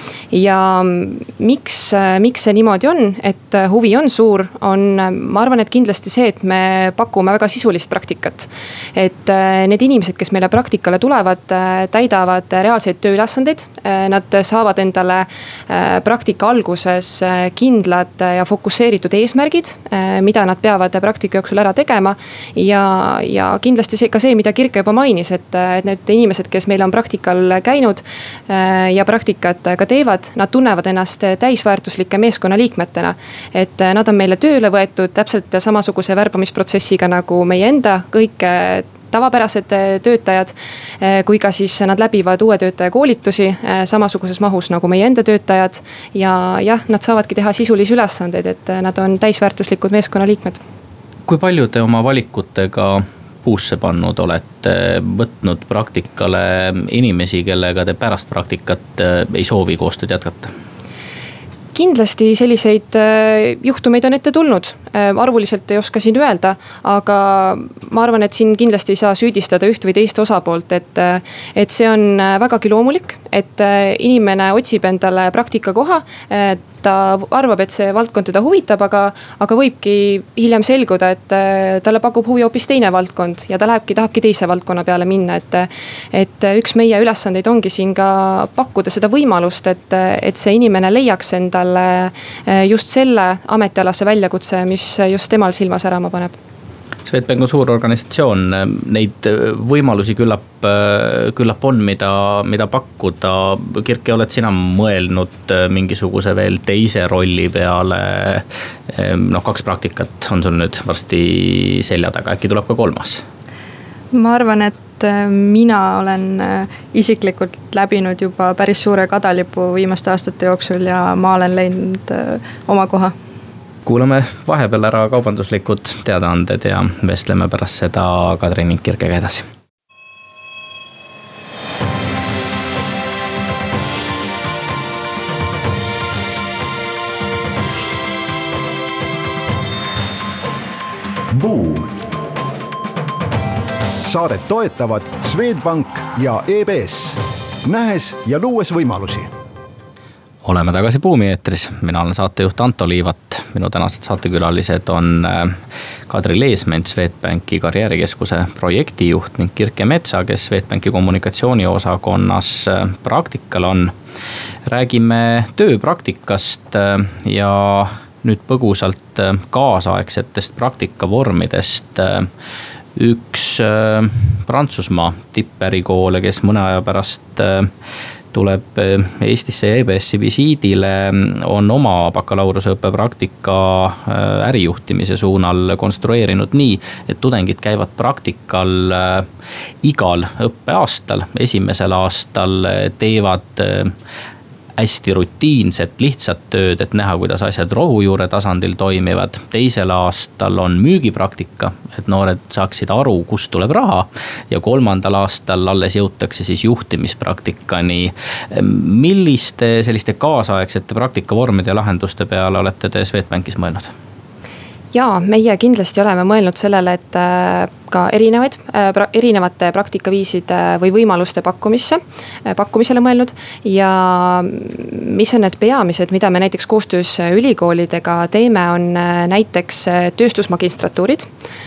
Ja miks, eh, miks see niimoodi on, et huvi on suur, on, ma arvan, et kindlasti see, et me pakume väga sisulist praktikat. et need inimesed, kes meile praktikale tulevad, täidavad reaalseid tööülesandeid. Nad saavad endale praktika alguses kindlad ja fokusseeritud eesmärgid, mida nad peavad praktika jooksul ära tegema. ja, ja kindlasti see ka see, mida Kirke juba mainis, et, et need inimesed, kes meil on praktikal käinud ja praktikat ka teevad, nad tunnevad ennast täisväärtuslike meeskonnaliikmetena. et nad on meile tööle võetud täpselt samasuguse värbamisprotsessiga nagu meie enda kõik tavapärased töötajad. Äh, kui ka siis nad läbivad uue töötaja koolitusi äh, samasuguses mahus nagu meie enda töötajad. ja jah, nad saavadki teha sisulisi ülesandeid, et nad on täisväärtuslikud meeskonnaliikmed kui palju te oma valikutega puusse pannud olete, võtnud praktikale inimesi, kellega te pärast praktikat eh, ei soovi koostööd jätkata? Kindlasti selliseid äh, juhtumeid on ette tulnud, äh, arvuliselt ei oska siin öelda, aga ma arvan, et siin kindlasti ei saa süüdistada üht või teist osapoolt, et. Äh, et see on vägagi loomulik, et inimene otsib endale praktikakoha ta arvab, et see valdkond teda huvitab, aga, aga võibki hiljem selguda, et talle pakub huvi hoopis teine valdkond ja ta lähebki, tahabki teise valdkonna peale minna, et. et üks meie ülesandeid ongi siin ka pakkuda seda võimalust, et, et see inimene leiaks endale just selle ametialase väljakutse, mis just temal silma särama paneb Swedbank on suur organisatsioon, neid võimalusi küllap, küllap on, mida, mida pakkuda. Kirke, oled sina mõelnud mingisuguse veel teise rolli peale? noh, kaks praktikat on sul nüüd varsti selja taga, äkki tuleb ka kolmas? ma arvan, et äh, mina olen äh, isiklikult läbinud juba päris suure kadalipu viimaste aastate jooksul ja ma olen leidnud oma koha kuulame vahepeal ära kaubanduslikud teadaanded ja vestleme pärast seda Kadri ning Kirkega edasi Buum. Saadet toetavad Swedbank ja EBS, nähes ja luues võimalusi. oleme tagasi Buumi eetris, mina olen saatejuht Anto Liivat, minu tänased saatekülalised on äh, Kadri Leesment, Swedbanki karjäärikeskuse projektijuht ning Kirke Metsa, kes Swedbanki kommunikatsiooniosakonnas äh, praktikal on. räägime tööpraktikast äh, ja nüüd põgusalt kaasaegsetest praktikavormidest. Äh, üks äh, Prantsusmaa tippärikoole, kes mõne aja pärast tuleb Eestisse ja EBS-i visiidile, on oma bakalaureuseõppe praktika ärijuhtimise suunal konstrueerinud nii, et tudengid käivad praktikal igal õppeaastal, esimesel aastal teevad hästi rutiinset, lihtsat tööd, et näha, kuidas asjad rohujuure tasandil toimivad. teisel aastal on müügipraktika, et noored saaksid aru, kust tuleb raha. ja kolmandal aastal alles jõutakse siis juhtimispraktikani. milliste selliste kaasaegsete praktikavormide ja lahenduste peale olete te Swedbankis mõelnud? Jaa, meie kindlasti oleme mõelnud sellele, et äh, ka erinevaid, äh, erinevate praktikaviiside või võimaluste pakkumisse, äh, pakkumisele mõelnud. ja mis on need peamised, mida me näiteks koostöös ülikoolidega teeme, on näiteks tööstusmagistratuurid.